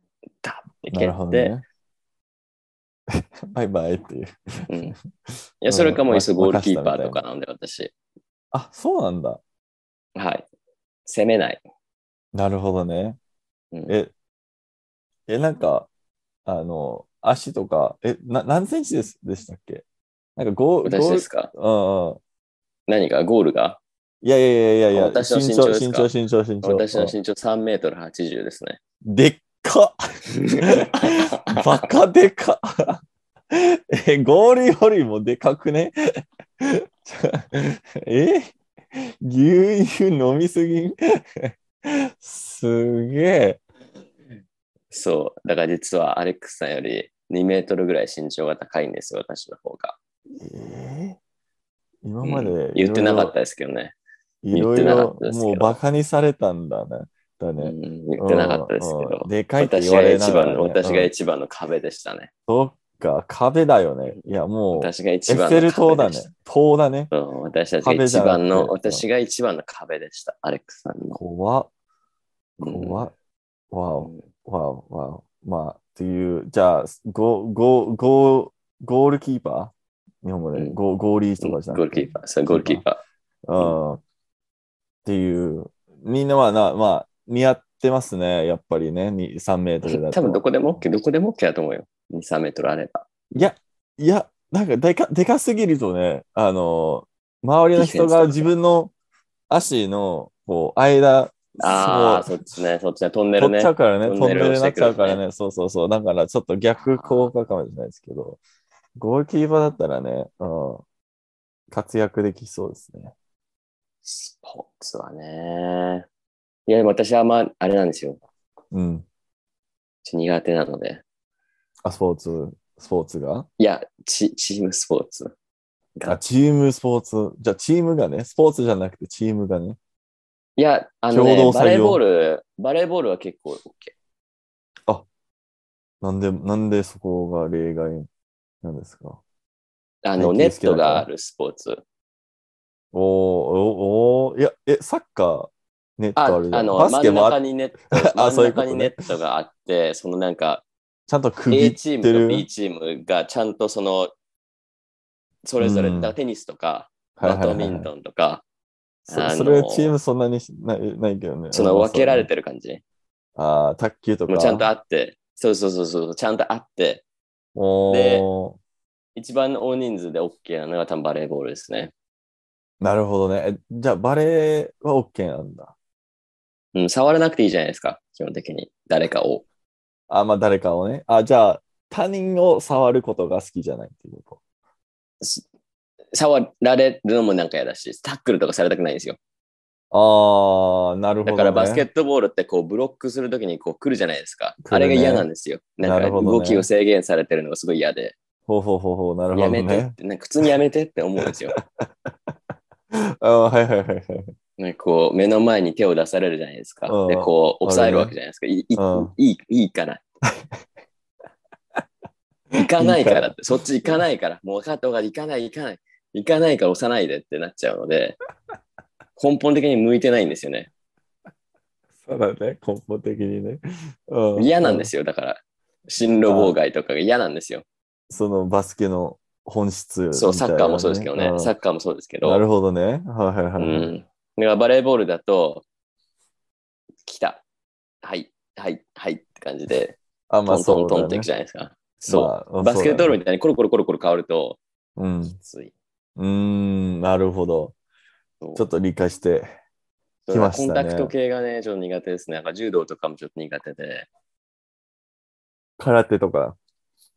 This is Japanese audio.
たっうてん。な蹴るほっどて、ね。 バイバイっていう。うんいや、それかもういっそうんゴールキーパーとかなんで私。あ、そうなんだ。はい。攻めない。なるほどね。うんえ、え、なんか、あの、足とか、え、な何センチですでしたっけなんかゴー、私ゴーでルす、かうんうん。何かゴールがいやいやいやいやいや、私の身長ですか身長、身長、身長。私のうん身長3メートル80で すね。でっかバカでかえ、ゴールよりもでかくね ちょえ牛乳飲みすぎんすげえ。そう。だから実はアレックスさんより2メートルぐらい身長が高いんですよ、私の方が。えー今までいろいろ、言ってなかったですけどね。いろい言ってなかっろたですけどもうバカにされたんだね。だうね。ん言ってなかったですけうんうんど。でかいって私言わがれな一が番ら、ね。の、私がうん一番の壁でしたね。そっか、壁だよね。いや、もう、エ私が一ッ番フェのル塔だ壁でねした。。塔だね。うん、私たちが一番の、私が一番の壁でした、アレックスさんの。怖っ。うん怖っ。わお、うんわお、わお。まあ、っていう、じゃあ、ゴ、ゴ、ゴ、ゴールキーパー日本語で、うんゴゴーリーとゴかじゃなーくルてキ。ーパー、そう、ゴールキーパうんっていう、みんなはな、まあ、似合ってますね、やっぱりね、に3メートルだー。と。多分どこでも OK、どこでも OK だと思うよ。2、3メートルあれば。いや、いや、なんかでか、でかすぎるとね、あの、周りの人がディフェンスとか自分の足の、こう、間、ああ、そうそっちね、そっちね、トンネル取っねちゃ。うからね、トントンネネルルをにしなってちくるゃねうからね、そうそうそう。だからちょっと逆効果かもしれないですけど、ゴールキーパーだったらね、うん、活躍できそうですね。スポーツはね。いや、でも私はあんま、あれなんですよ。うん。ちょっと苦手なので。あ、スポーツ、スポーツがいや、チチームスポーツ。あ、チームスポーツ。じゃあ、チームがね、スポーツじゃなくてチームがね。いや、あの、共ね、同作業バレーボール、バレーボールは結構 OK。なんで、なんでそこが例外なんですかあの、ネ野球好ッきだトからがあるスポーツ。おーおーおーいや、え、サッカー、ネッあ、トあるじゃあん。の、バスケ真んも中あ、にネット 真あそんういうこと中ねにネットがあって、そのなんか、ちゃんと区 A 切チーってムとる。 B チームがちゃんとその、それぞれ、うんだからテニスとか、はいバはいはドいミントンとか、そあのそれチームそんなにしないないけどね。その分けられて。てる感じ。ああ、卓球とか。もうちゃんとあって、そうそうそうそう、ちゃんとあって、おー一番大人数で OK なのが多分バレーボールですね。なるほどね。えじゃあ、バレーは OK なんだ。うん、触らなくていいじゃないですか、基本的に。誰かを。あ、まあ、誰かをね。あ、じゃあ、他人を触ることが好きじゃないっていうこ触られるのもなんか嫌だし、タックルとかされたくないんですよ。と。ああ、なるほど、だね。からバスケットボールってこうブロックするときにこう来るじゃないですか。来あるねれが嫌なんですよ。ななんるかほどね動きを制限されてるのがすごい嫌で、ほうほうほうほう、なるほやどめてっね。て、なんか普通にやめてって思うんですよ。 あはいはいはいはい。なんかこう目の前に手を出されるじゃないですか。うんで、こう抑えるわけじゃないですか。いいうんいいいいかな。 行かないからって、そっち行かないから、もう分かった分かった、行かない行かない、行かないから押さないでってなっちゃうので、根本的に向いてないんですよね。そうだね、根本的にね。。嫌なんですすよ、だから。進路妨害とかが嫌なんですよ。そのバスケの本質、そう、サッカーもそうですけどね。サッッカーもそうですけなるど。ほどね。はいはいうはい。ん。だからバレーボールだと、来た。はい、はい、はいって感じで、あ、まトあントそンうだ、ね、トンっていくじゃないですか。そう。まあバスケットボールそみたいにコロコロコロコロ変わると、うだねきつい。うん。うーん、なるほど。そうちょっと理解して。そう来ましたねコンタクト系がね、ちょっと苦手ですね。なんか柔道とかもちょっと苦手で。空手とか、